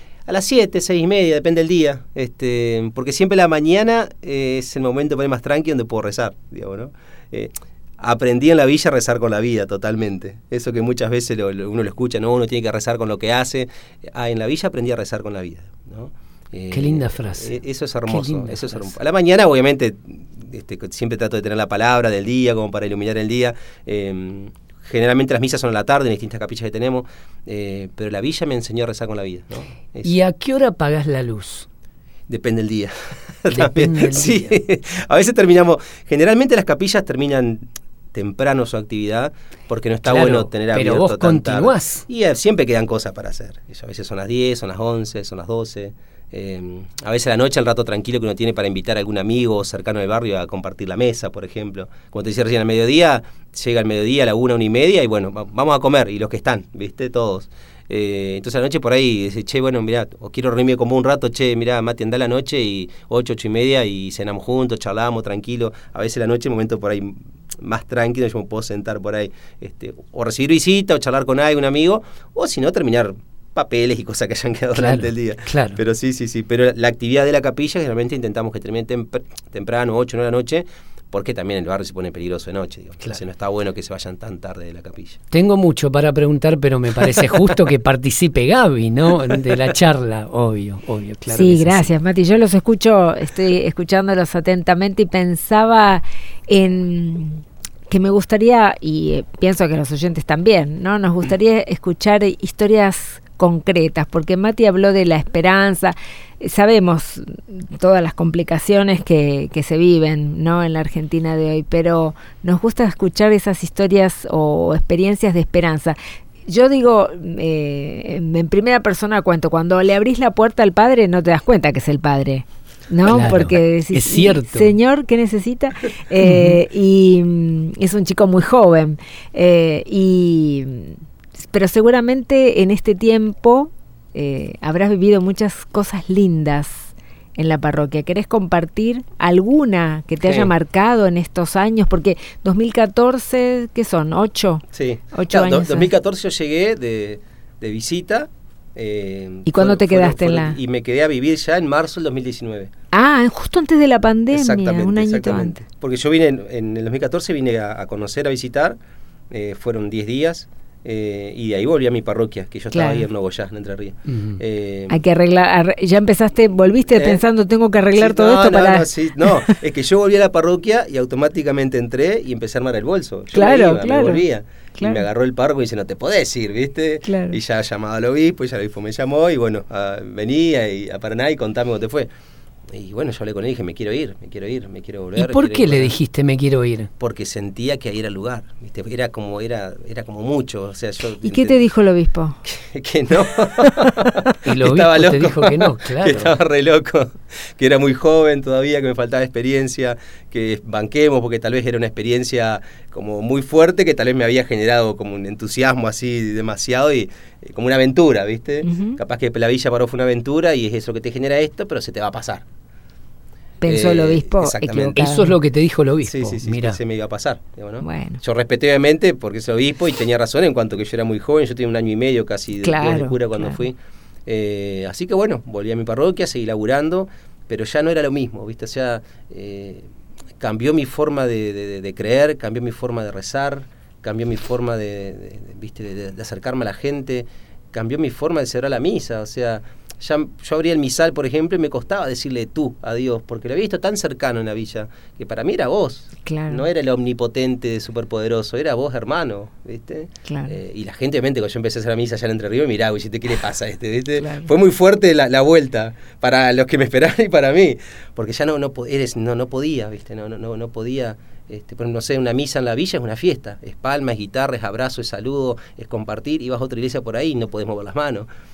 A las 7, 6 y media, depende del día. Este, porque siempre la mañana es el momento más tranqui donde puedo rezar, digamos, ¿no? Eh, aprendí en la villa a rezar con la vida totalmente. Eso que muchas veces uno lo escucha, no, uno tiene que rezar con lo que hace. Ah, en la villa aprendí a rezar con la vida. ¿no? Qué linda eh, frase. Eh, eso es hermoso. Eso es hermoso. A la mañana, obviamente, este, siempre trato de tener la palabra del día como para iluminar el día. Em, generalmente las misas son a la tarde en distintas capillas que tenemos, eh, pero la villa me enseñó a rezar con la vida. ¿Y a qué hora pagas la luz? Depende del día. Depende del sí. a veces terminamos, generalmente las capillas terminan temprano su actividad porque no está bueno tener abierto pero vos continuás. Y siempre quedan cosas para hacer. a veces son las 10, son las 11, son las 12. Eh, a veces a la noche, el rato tranquilo que uno tiene para invitar a algún amigo cercano del barrio a compartir la mesa, por ejemplo. Como te decía recién, al mediodía, llega el mediodía, a la una, una y media, y bueno, vamos a comer, y los que están, ¿viste? Todos. Eh, entonces a la noche por ahí dice, che, bueno, mirá, o quiero reunirme como un rato, che, mirá, Mati, anda la noche y ocho, ocho y media y cenamos juntos, charlamos tranquilo. A veces la noche, momento por ahí más tranquilo, yo me puedo sentar por ahí, este, o recibir visita, o charlar con algún amigo, o si no, terminar papeles y cosas que hayan quedado durante el día. Claro. Pero sí, sí, sí. Pero la actividad de la capilla generalmente intentamos que termine temprano, 8 o 9 de la noche, porque también el barrio se pone peligroso de noche. Digo. Entonces no está bueno que se vayan tan tarde de la capilla. Tengo mucho para preguntar, pero me parece justo que participe Gaby, ¿no? De la charla, obvio, obvio, claro. Sí, gracias, Mati. Yo los escucho, estoy escuchándolos atentamente y pensaba en que me gustaría, y eh, pienso que los oyentes también, ¿no? Nos gustaría escuchar historias concretas, porque Mati habló de la esperanza, sabemos todas las complicaciones que, que, se viven ¿no? en la Argentina de hoy, pero nos gusta escuchar esas historias o experiencias de esperanza. Yo digo, eh, en primera persona cuento, cuando le abrís la puerta al padre no te das cuenta que es el padre. ¿no? Porque es cierto. Señor, ¿qué necesita? Eh, y mm, es un chico muy joven. Eh, y pero seguramente en este tiempo eh, habrás vivido muchas cosas lindas en la parroquia. ¿Querés compartir alguna que te haya marcado en estos años? Porque 2014, ¿qué son? ¿Ocho? Sí. Ocho años. 2014 yo llegué de, visita. Eh, ¿Y cuándo te quedaste en la...? Y me quedé a vivir ya en marzo del 2019. Ah, justo antes de la pandemia, exactamente, un añito exactamente. antes. Porque yo vine en, el 2014, vine a, conocer, a visitar, eh, fueron 10 días, eh, y de ahí volví a mi parroquia, que yo estaba ahí en Nogoyá, en Entre Ríos. Eh, Hay que arreglar, ya empezaste, volviste eh, pensando, tengo que arreglar todo esto para... No, no, es que yo volví a la parroquia y automáticamente entré y empecé a armar el bolso. claro, claro. Me volvía. Y me agarró el párroco y dice, no te podés ir, ¿viste? Y ya llamado al obispo, y ya el obispo me llamó y bueno, venía y a Paraná y contame cómo te fue. Y bueno, yo hablé con él y dije, me quiero ir, me quiero ir, me quiero volver. ¿Y por qué le dijiste, me quiero ir? Porque sentía que ahí era el lugar, ¿viste? Era como, era, era como mucho, o sea, yo... ¿Y qué te dijo el obispo? Que, no. y el obispo te dijo que no, claro. Que estaba re loco, que era muy joven todavía, que me faltaba experiencia, que banquemos, porque tal vez era una experiencia como muy fuerte, que tal vez me había generado como un entusiasmo así demasiado y eh, como una aventura, ¿viste? Capaz que la Villa Paró fue una aventura y es eso que te genera esto, pero se te va a pasar pensó el eh, obispo. Exactamente. Eso es lo que te dijo el obispo. Sí, sí, sí, Mira. se me iba a pasar. bueno. Yo respeté obviamente porque es el obispo y tenía razón en cuanto que yo era muy joven, yo tenía un año y medio casi de, cura cuando fui. Eh, así que bueno, volví a mi parroquia, seguí laburando, pero ya no era lo mismo, ¿viste? O sea, eh, cambió mi forma de, creer, cambió mi forma de rezar, cambió mi forma de, ¿viste? de, acercarme a la gente, cambió mi forma de celebrar la misa, o sea, ya, yo abría el misal, por ejemplo, y me costaba decirle tú a Dios, porque lo había visto tan cercano en la villa, que para mí era vos. No era el omnipotente, superpoderoso, era vos, hermano, ¿viste? Eh, y la gente, obviamente, cuando yo empecé a hacer la misa allá en Entre Ríos, miraba, y ¿qué le pasa a este? ¿viste? Fue muy fuerte la, vuelta para los que me esperaban y para mí, porque ya no, no, eres, no, no podía, ¿viste? No, no, no, no podía. Este, no sé, una misa en la villa es una fiesta, es palma, es guitarra, es abrazo, es saludo, es compartir, y vas a otra iglesia por ahí y no podés mover las manos.